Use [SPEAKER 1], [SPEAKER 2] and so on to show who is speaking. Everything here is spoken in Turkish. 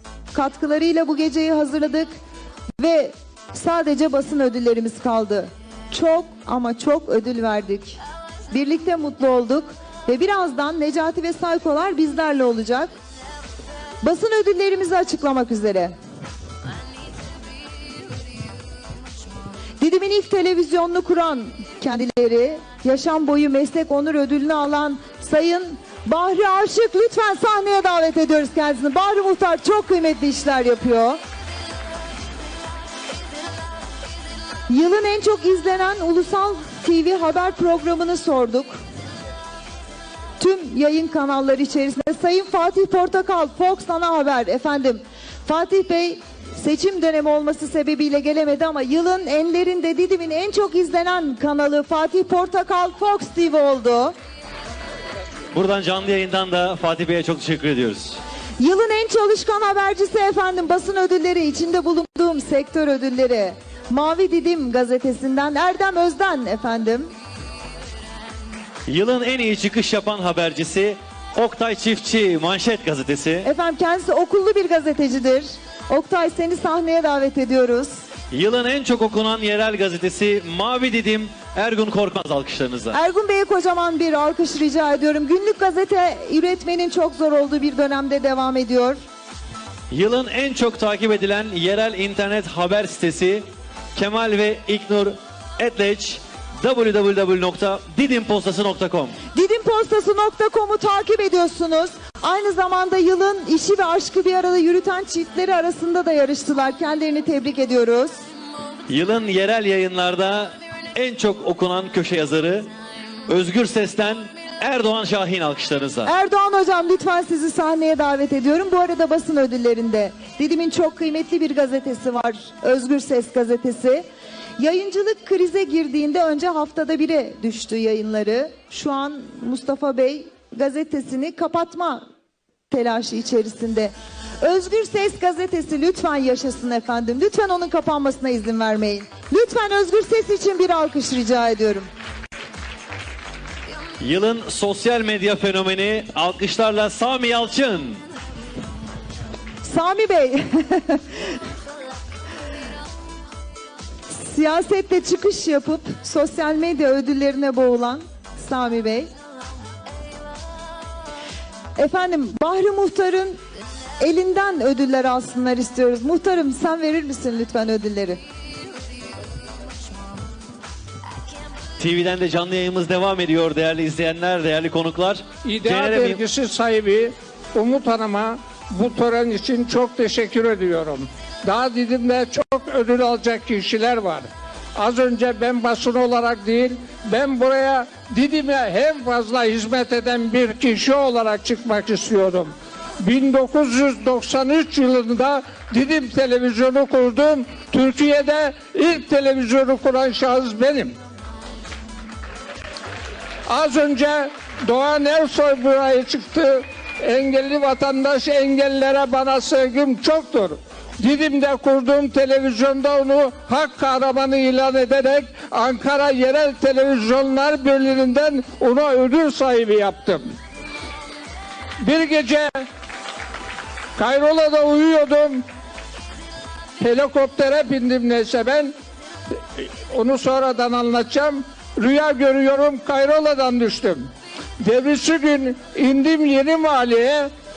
[SPEAKER 1] katkılarıyla bu geceyi hazırladık ve sadece basın ödüllerimiz kaldı. Çok ama çok ödül verdik. Birlikte mutlu olduk ve birazdan Necati ve Saykolar bizlerle olacak. Basın ödüllerimizi açıklamak üzere. Didim'in ilk televizyonunu kuran kendileri yaşam boyu meslek onur ödülünü alan Sayın Bahri Aşık lütfen sahneye davet ediyoruz kendisini. Bahri Muhtar çok kıymetli işler yapıyor. Yılın en çok izlenen Ulusal TV haber programını sorduk. Tüm yayın kanalları içerisinde Sayın Fatih Portakal, Fox Ana Haber efendim. Fatih Bey seçim dönemi olması sebebiyle gelemedi ama yılın enlerinde Didim'in en çok izlenen kanalı Fatih Portakal Fox TV oldu.
[SPEAKER 2] Buradan canlı yayından da Fatih Bey'e çok teşekkür ediyoruz.
[SPEAKER 1] Yılın en çalışkan habercisi efendim basın ödülleri içinde bulunduğum sektör ödülleri. Mavi Didim gazetesinden Erdem Özden efendim.
[SPEAKER 2] Yılın en iyi çıkış yapan habercisi Oktay Çiftçi Manşet Gazetesi.
[SPEAKER 1] Efendim kendisi okullu bir gazetecidir. Oktay seni sahneye davet ediyoruz.
[SPEAKER 2] Yılın en çok okunan yerel gazetesi Mavi Didim Ergun Korkmaz alkışlarınızla.
[SPEAKER 1] Ergun Bey'e kocaman bir alkış rica ediyorum. Günlük gazete üretmenin çok zor olduğu bir dönemde devam ediyor.
[SPEAKER 2] Yılın en çok takip edilen yerel internet haber sitesi Kemal ve İknur Etleç www.didimpostası.com
[SPEAKER 1] DidimPostası.com'u ediyorsunuz. Aynı zamanda yılın işi ve aşkı bir arada yürüten çiftleri arasında da yarıştılar. Kendilerini tebrik ediyoruz.
[SPEAKER 2] Yılın yerel yayınlarda en çok okunan köşe yazarı Özgür Ses'ten Erdoğan Şahin alkışlarınızla.
[SPEAKER 1] Erdoğan Hocam lütfen sizi sahneye davet ediyorum. Bu arada basın ödüllerinde Didim'in çok kıymetli bir gazetesi var. Özgür Ses gazetesi. Yayıncılık krize girdiğinde önce haftada bire düştü yayınları. Şu an Mustafa Bey gazetesini kapatma telaşı içerisinde. Özgür Ses gazetesi lütfen yaşasın efendim. Lütfen onun kapanmasına izin vermeyin. Lütfen Özgür Ses için bir alkış rica ediyorum.
[SPEAKER 2] Yılın sosyal medya fenomeni alkışlarla Sami Yalçın.
[SPEAKER 1] Sami Bey. Siyasette çıkış yapıp sosyal medya ödüllerine boğulan Sami Bey. Efendim Bahri Muhtar'ın elinden ödüller alsınlar istiyoruz. Muhtarım sen verir misin lütfen ödülleri?
[SPEAKER 2] TV'den de canlı yayınımız devam ediyor değerli izleyenler, değerli konuklar.
[SPEAKER 3] İdeal
[SPEAKER 2] Genel
[SPEAKER 3] dergisi sahibi Umut Hanım'a bu tören için çok teşekkür ediyorum. Daha Didim'de çok ödül alacak kişiler var. Az önce ben basın olarak değil, ben buraya Didim'e hem fazla hizmet eden bir kişi olarak çıkmak istiyordum. 1993 yılında Didim televizyonu kurdum. Türkiye'de ilk televizyonu kuran şahıs benim. Az önce Doğan Ersoy buraya çıktı. Engelli vatandaş engellilere bana sevgim çoktur. Didim'de kurduğum televizyonda onu hak kahramanı ilan ederek Ankara Yerel Televizyonlar Birliği'nden ona ödül sahibi yaptım. Bir gece Kayrola'da uyuyordum. Helikoptere bindim neyse ben. Onu sonradan anlatacağım. Rüya görüyorum Kayrola'dan düştüm. Devrisi gün indim yeni mahalleye.